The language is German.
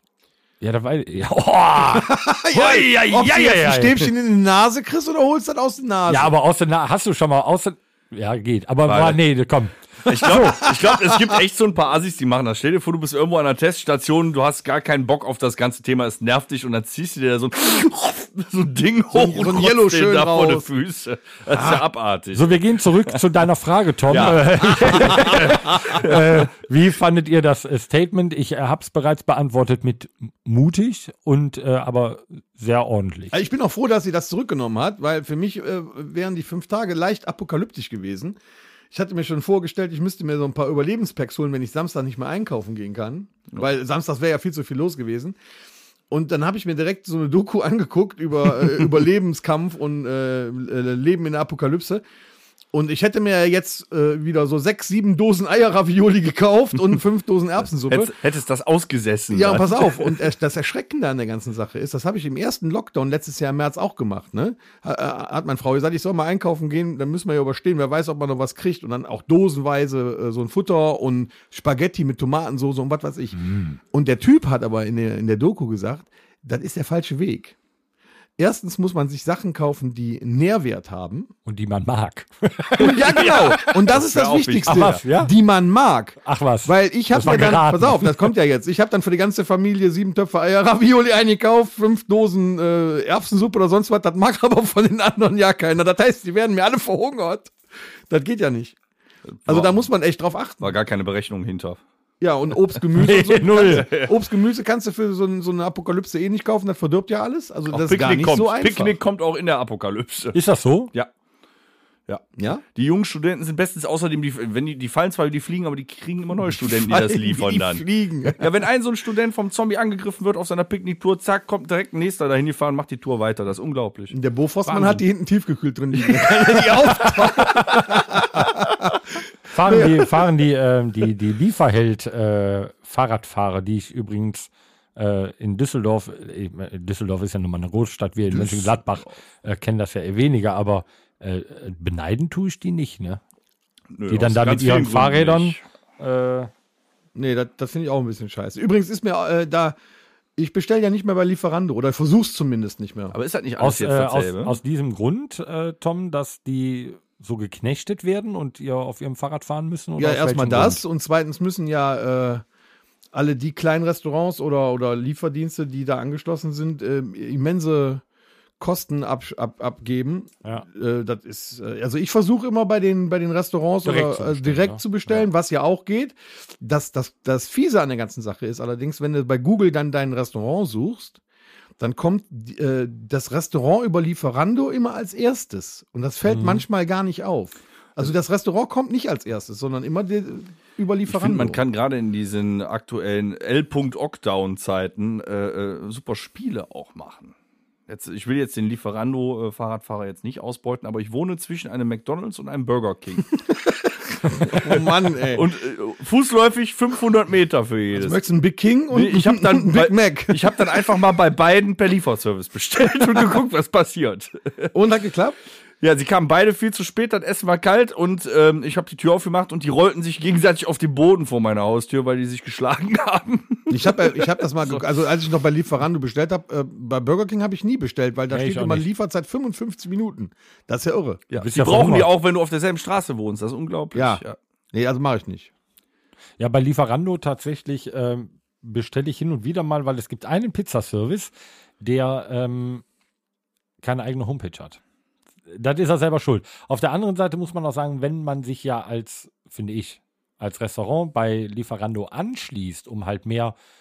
Ja, da war ja, oh, ja, Ob du jetzt ein ja. Stäbchen in die Nase kriegst oder holst das aus der Nase? ja, aber aus der Na- hast du schon mal aus der, ja geht. Aber Weil- war, nee, komm. Ich glaube, glaub, es gibt echt so ein paar Assis, die machen das. Stell dir vor, du bist irgendwo an einer Teststation, du hast gar keinen Bock auf das ganze Thema, es nervt dich und dann ziehst du dir da so ein, so ein Ding hoch so ein und Yellow rotzt den schön da vor die raus. Ah. Füße. Das ist ja abartig. So, wir gehen zurück zu deiner Frage, Tom. Ja. Äh, äh, wie fandet ihr das äh, Statement? Ich äh, habe es bereits beantwortet mit mutig und äh, aber sehr ordentlich. Also ich bin auch froh, dass sie das zurückgenommen hat, weil für mich äh, wären die fünf Tage leicht apokalyptisch gewesen. Ich hatte mir schon vorgestellt, ich müsste mir so ein paar Überlebenspacks holen, wenn ich Samstag nicht mehr einkaufen gehen kann. Weil Samstags wäre ja viel zu viel los gewesen. Und dann habe ich mir direkt so eine Doku angeguckt über äh, Überlebenskampf und äh, äh, Leben in der Apokalypse. Und ich hätte mir jetzt äh, wieder so sechs, sieben Dosen Eier-Ravioli gekauft und fünf Dosen Erbsensuppe. Hättest, hättest das ausgesessen. Ja, und dann. pass auf. Und ersch- das Erschreckende an der ganzen Sache ist, das habe ich im ersten Lockdown letztes Jahr im März auch gemacht. Ne? Ha- ha- Hat meine Frau gesagt, ich soll mal einkaufen gehen, dann müssen wir ja überstehen. Wer weiß, ob man noch was kriegt. Und dann auch dosenweise äh, so ein Futter und Spaghetti mit Tomatensoße und was weiß ich. Und der Typ hat aber in der, in der Doku gesagt, das ist der falsche Weg. Erstens muss man sich Sachen kaufen, die einen Nährwert haben. Und die man mag. Und ja, genau. Und das, ist wär das auch wichtig. Wichtigste, Ach was, ja? die man mag. Ach was. Weil ich Das habe war mir dann, geraten. pass auf, das kommt ja jetzt. Ich habe dann für die ganze Familie sieben Töpfe Eier Ravioli eingekauft, fünf Dosen äh, Erbsensuppe oder sonst was. Das mag aber von den anderen ja keiner. Das heißt, die werden mir alle verhungert. Das geht ja nicht. Also Boah. da muss man echt drauf achten. War gar keine Berechnung hinter. Ja, und Obst, Gemüse und so. Nee, null. Obst, Gemüse kannst du für so, ein, so eine Apokalypse eh nicht kaufen, das verdirbt ja alles. Also das ist gar nicht kommt. so einfach. Picknick kommt auch in der Apokalypse. Ist das so? Ja. Ja? Die jungen Studenten sind bestens außerdem, die, wenn die, die fallen zwar, die fliegen, aber die kriegen immer neue Studenten, die das liefern Die dann. Fliegen. Ja, wenn ein so ein Student vom Zombie angegriffen wird auf seiner Picknicktour, zack, kommt direkt ein nächster dahin gefahren, macht die Tour weiter. Das ist unglaublich. Der Bofossmann Wahnsinn. hat die hinten tiefgekühlt drin liegen. Fahren die, fahren die, ähm, die, die Lieferheld äh, Fahrradfahrer, die ich übrigens äh, in Düsseldorf, äh, Düsseldorf ist ja nun mal eine Großstadt, wir in Mönchengladbach äh, kennen das ja eher weniger, aber äh, beneiden tue ich die nicht, ne? Nö, Die dann aus da ganz mit ihren vielen Gründen Fahrrädern nicht. äh, Nee, das, das finde ich auch ein bisschen scheiße. Übrigens ist mir äh, da, ich bestelle ja nicht mehr bei Lieferando oder versuch's zumindest nicht mehr. Aber ist das nicht alles aus, äh, jetzt aus, dasselbe? aus diesem Grund, äh, Tom, dass die so geknechtet werden und ihr auf ihrem Fahrrad fahren müssen? Oder ja, aus erstmal welchem das und zweitens müssen ja äh, alle die kleinen Restaurants oder, oder Lieferdienste, die da angeschlossen sind, äh, immense Kosten ab, ab, abgeben. Ja. Äh, das ist, äh, also ich versuche immer bei den, bei den Restaurants Direkt oder zu äh, bestellen, direkt ja. zu bestellen, was ja auch geht. Das, das, das Fiese an der ganzen Sache ist allerdings, wenn du bei Google dann dein Restaurant suchst, dann kommt äh, das Restaurant über Lieferando immer als erstes. Und das Mhm. fällt manchmal gar nicht auf. Also das Restaurant kommt nicht als erstes, sondern immer die, über Ich Lieferando. finde, man kann gerade in diesen aktuellen L.Ockdown-Zeiten äh, äh, super Spiele auch machen. Jetzt, ich will jetzt den Lieferando-Fahrradfahrer jetzt nicht ausbeuten, aber ich wohne zwischen einem McDonalds und einem Burger King. oh Mann, ey. und äh, fußläufig 500 Meter für du jedes. möchtest einen Big King und Nee, ich habe dann einen bei- Big Mac. Ich habe dann einfach mal bei beiden per Lieferservice bestellt und geguckt, was passiert. Und hat geklappt? Ja, sie kamen beide viel zu spät, das Essen war kalt und ähm, ich habe die Tür aufgemacht und die rollten sich gegenseitig auf den Boden vor meiner Haustür, weil die sich geschlagen haben. Ich habe ich hab das mal, ge- also als ich noch bei Lieferando bestellt habe, äh, bei Burger King habe ich nie bestellt, weil da Nee, ich steht auch immer nicht. Lieferzeit 55 Minuten. Das ist ja irre. Ja, bist die ja brauchen die verhungert. auch, wenn du auf derselben Straße wohnst. Das ist unglaublich. Ja. Nee, also mache ich nicht. Grund? Ja, bei Lieferando tatsächlich ähm, bestelle ich hin und wieder mal, weil es gibt einen Pizzaservice, der ähm, keine eigene Homepage hat. Das ist er selber schuld. Auf der anderen Seite muss man auch sagen, wenn man sich ja als, finde ich, als Restaurant bei Lieferando anschließt, um halt mehr